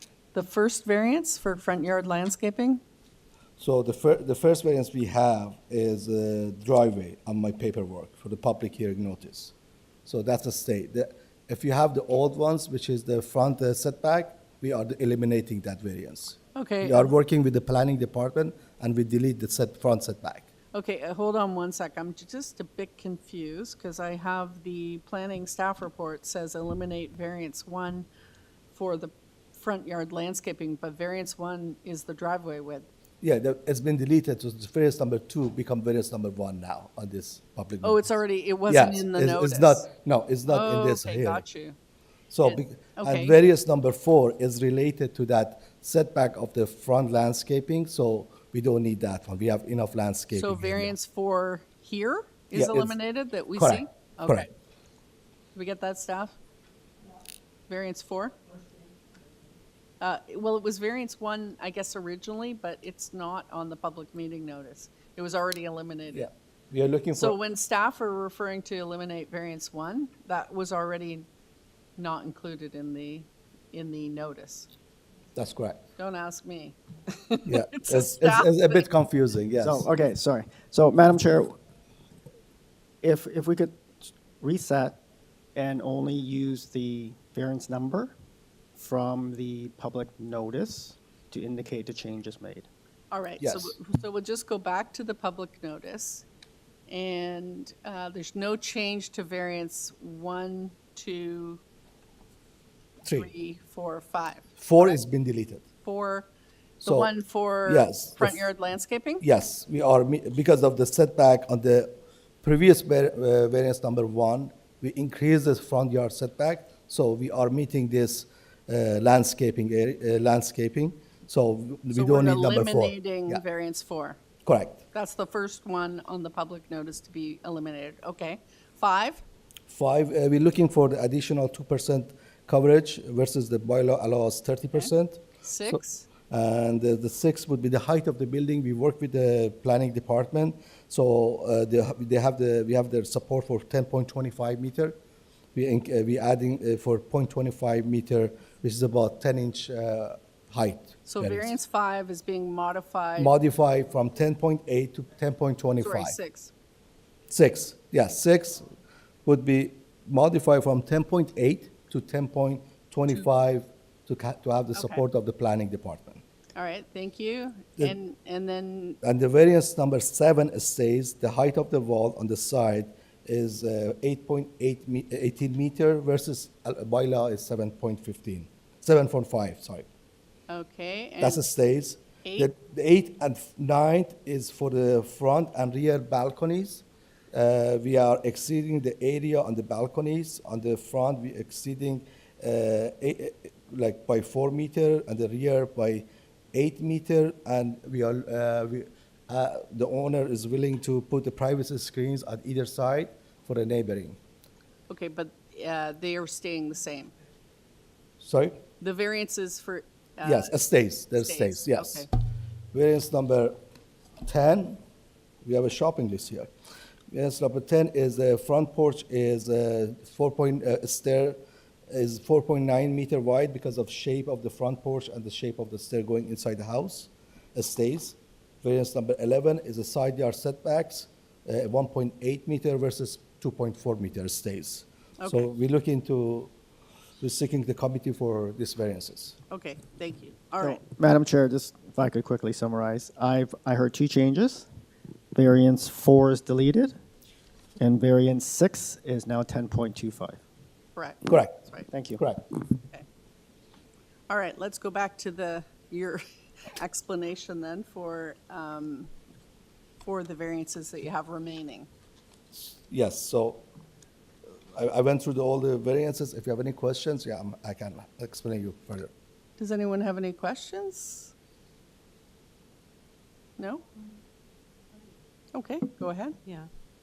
the first variance for front yard landscaping, So the fir- the first variance we have is uh, driveway on my paperwork for the public hearing notice. So that's a state. The- If you have the old ones, which is the front uh, setback, we are eliminating that variance. Okay. We are working with the planning department and we delete the set, front setback. Okay, uh, hold on one sec. I'm ju- just a bit confused because I have the planning staff report says eliminate variance one for the front yard landscaping, but variance one is the driveway width. Yeah, the- it's been deleted, so it's variance number two become variance number one now on this public. Oh, it's notice. already, it wasn't Yes, in the it's- notice. Oh, It's not, no, it's not in this Okay, hearing. got you. So, It- bec- okay. and variance number four is related to that setback of the front landscaping, so we don't need that one. We have enough landscaping. So area. variance four here Yeah, is it's- eliminated that we see? Correct, Okay. correct. Did we get that, staff? Variance four? Uh, Well, it was variance one, I guess, originally, but it's not on the public meeting notice. It was already eliminated. Yeah, we are looking So for, when staff are referring to eliminate variance one, that was already not included in the, in the notice. that's correct. Don't ask me. Yeah, It's it's, a it's staff it's a thing. bit confusing, yes. So, okay, sorry. So, Madam Chair, if, if we could reset and only use the variance number from the public notice to indicate the changes made. All right, so, Yes. w- so we'll just go back to the public notice, and uh, there's no change to variance one, two, Three, three, four, five. four has been deleted. For the So, one for yes, the front f- yard landscaping? Yes, we are, me- because of the setback on the previous var- uh, variance number one, we increased the front yard setback, so we are meeting this uh, landscaping, area- uh, landscaping, so we So don't we're need number four. Eliminating Yeah, variance four. Correct. That's the first one on the public notice to be eliminated. Okay. Five, Five, uh, we're looking for the additional two percent coverage versus the bylaw allows thirty percent. six, And uh, the sixth would be the height of the building. We work with the planning department, so uh, they ha- they have the, we have their support for 10.25 meter. We, inc- uh, we adding uh, for 0.25 meter, which is about 10 inch uh, height. so variance. variance five is being modified. Modify from 10.8 to 10.25. Sorry, six. Six, yeah, six would be modified from 10.8 to 10.25 to ca- to have the Okay. support of the planning department. All right, thank you. The- And, and then And the variance number seven says the height of the wall on the side is uh, 8.8 me- 18 meter versus uh, bylaw is 7.15, 7.5, sorry. Okay, That's the and, stays. The eight? the eight and f- ninth is for the front and rear balconies. Uh, We are exceeding the area on the balconies. On the front, we exceeding uh, eight- eh, eh, like by four meter, and the rear by eight meter. And we are, uh, we- uh, the owner is willing to put the privacy screens on either side for the neighboring. okay, but uh, they are staying the same. Sorry? The variances for. uh, Yes, it stays, there stays, stays, yes. okay. Variance number 10, we have a shopping list here. Variance number 10 is the front porch is uh, 4 point, uh, stair is 4.9 meter wide because of shape of the front porch and the shape of the stair going inside the house, it stays. Variance number 11 is the side yard setbacks, uh, 1.8 meter versus 2.4 meter, it stays. Okay. So we're looking to, we're seeking the committee for these variances. Okay, thank you. All So, right, Madam Chair, just if I could quickly summarize, I've, I heard two changes. Variance four is deleted, and variance six is now 10.25. correct. Correct. That's right. Thank you. Correct. All right, let's go back to the, your explanation then for, um, for the variances that you have remaining. Yes, so I, I went through the, all the variances. If you have any questions, yeah, I'm, I can explain you further. Does anyone have any questions? No? Okay, go ahead. Yeah.